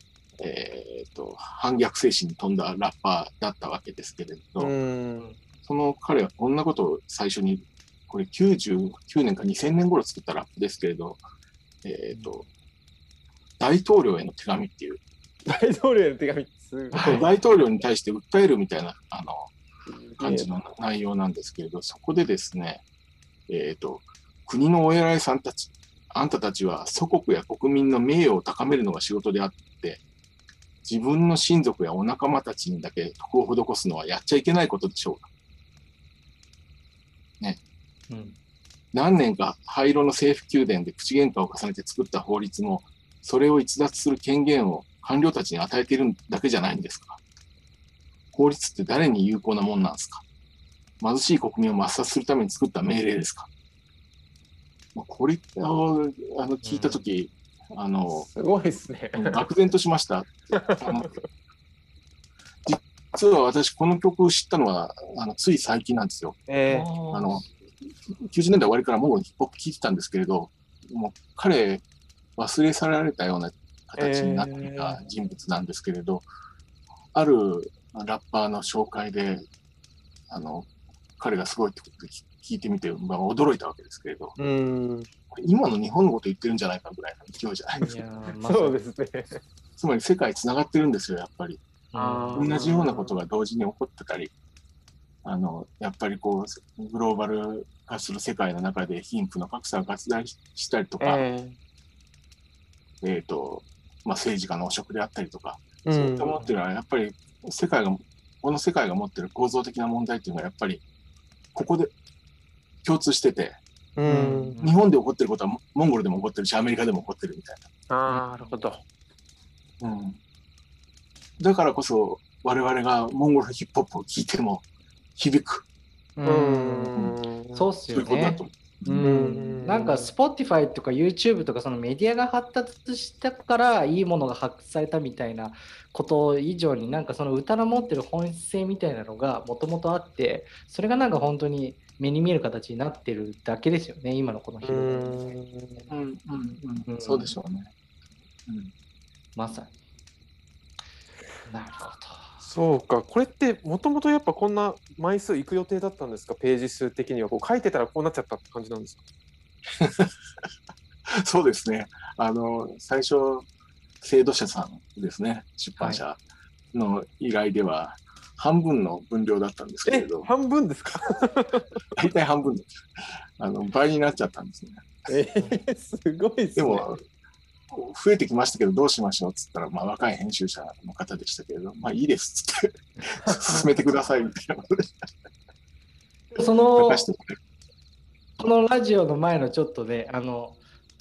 えーと、反逆精神に富んだラッパーだったわけですけれど、うん。その彼はこんなことを最初に、これ99年か2000年頃作ったラップですけれど、えーと、大統領への手紙っていう、大統領への手紙。すごい。大統領に対して訴えるみたいな、あの、感じの内容なんですけれど、そこでですね、えっ、と、国のお偉いさんたち、あんたたちは祖国や国民の名誉を高めるのが仕事であって、自分の親族やお仲間たちにだけ徳を施すのはやっちゃいけないことでしょうか。うん何年か灰色の政府宮殿で口喧嘩を重ねて作った法律も、それを逸脱する権限を官僚たちに与えているだけじゃないんですか？法律って誰に有効なもんなんですか？貧しい国民を抹殺するために作った命令ですか？まあこれをあの聞いたとき、あの、すごいっすね。愕然としました。実は私、この曲を知ったのは、あのつい最近なんですよ。えあの、90年代終わりからもうヒップホップ聴いてたんですけれど、もう彼、忘れ去られたような形になっていた人物なんですけれど、あるラッパーの紹介で、あの、彼がすごいってことで聞いてみて、まあ、驚いたわけですけれど、ーうん。今の日本のこと言ってるんじゃないかぐらいの勢いじゃないですか。そうですね。つまり世界つながってるんですよ、やっぱり。同じようなことが同時に起こってたり、あの、やっぱりこう、グローバル化する世界の中で貧富の格差が拡大したりとか、ええっ、と、まあ、政治家の汚職であったりとか、ーそういったものっていうのは、やっぱり世界が、この世界が持ってる構造的な問題っていうのは、やっぱり、ここで共通してて、うん。日本で起こってることはモモンゴルでも起こってるし、アメリカでも起こってるみたいあーなるほど。な。うん。だからこそ、我々がモンゴルのヒップホップを聴いても響く。ううん。ん。そうっすよね。う。ん。ん、なんか Spotify とか YouTube とかそのメディアが発達したからいいものが発掘されたみたいなこと以上になんかその歌の持ってる本質性みたいなのがもともとあってそれがなんか本当に目に見える形になってるだけですよね今のこのう広がりんうん。うん。うん、うん。そうでしょうね。うん。まさに。なるほどそうか。これってもともとやっぱこんな枚数いく予定だったんですか？ページ数的には。こう書いてたらこうなっちゃったって感じなんですか？そうですね。あの、最初、制度者さんですね、出版社の依頼では、半分の分量だったんですけえれど、半分ですか？大体半分です。あの倍になっちゃったんですね。えー、すごいですね。でも、増えてきましたけど、どうしましょうっつったら、まあ、若い編集者の方でしたけれど、まあ、いいですっつって、進めてくださいみたいなことで。その任してもらえる。このラジオの前のちょっとねあの